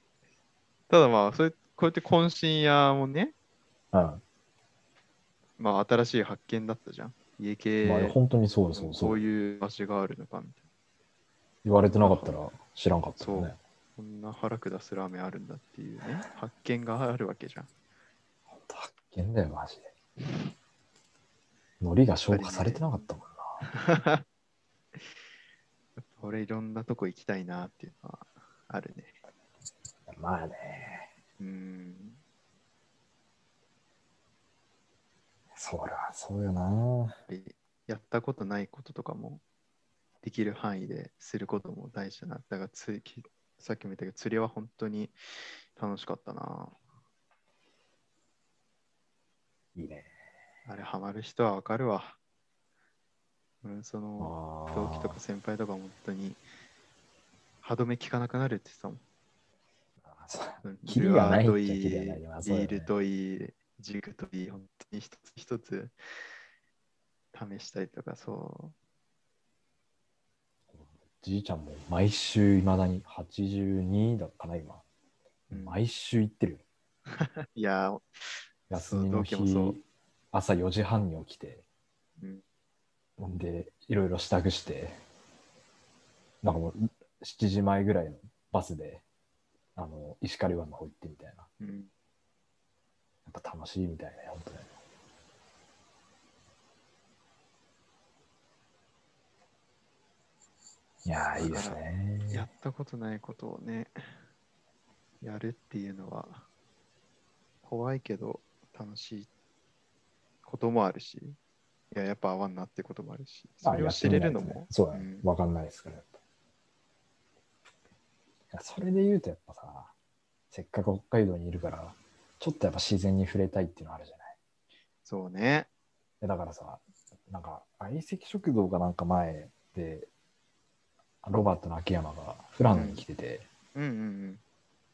ただまあ、そうやこうやって渾身屋もね、うん。まあ、新しい発見だったじゃん。家系、まあ、本当にそうそうそそうう。いう場所があるのかみたいな。言われてなかったら知らんかったもんね。こんな腹下すラーメンあるんだっていうね、発見があるわけじゃん。本当発見だよ、マジで。海苔が消化されてなかったもんな。やっぱ俺いろんなとこ行きたいなっていうのはあるね。まあね、うん。そりゃそうよな。やったことないこととかもできる範囲ですることも大事だな。だからつきさっきも言ったけど釣りは本当に楽しかったな。いいね。あれ、ハマる人はわかるわ。俺、その、あ同期とか先輩とか本当に、歯止め効かなくなるって言ってたもん。あーうんキリがないっちゃルアーといい、キリビがないまあそうだーよねルといい、ジグといい、本当に一つ一つ試したりとか、そじいちゃんも毎週いまだに82だから今、う。うん毎週行ってるよいや、休みの日そう同期もそう朝4時半に起きて、うんほんでいろいろ支度してなんかもう7時前ぐらいのバスであの石狩湾の方行ってみたいなうん、やっぱ楽しいみたいね本当ねいやーいいですねやったことないことをね、やるっていうのは、怖いけど楽しいこともあるし、いや、やっぱ合わんなってこともあるし、それを知れるのあやってみないとねも、そうだうねん。わかんないですから、やっぱいやそれで言うとやっぱさ、せっかく北海道にいるから、ちょっとやっぱ自然に触れたいっていうのあるじゃない。そうね。えだからさ、なんか相席食堂がなんか前で、ロバートの秋山が富良野に来てて、うんうん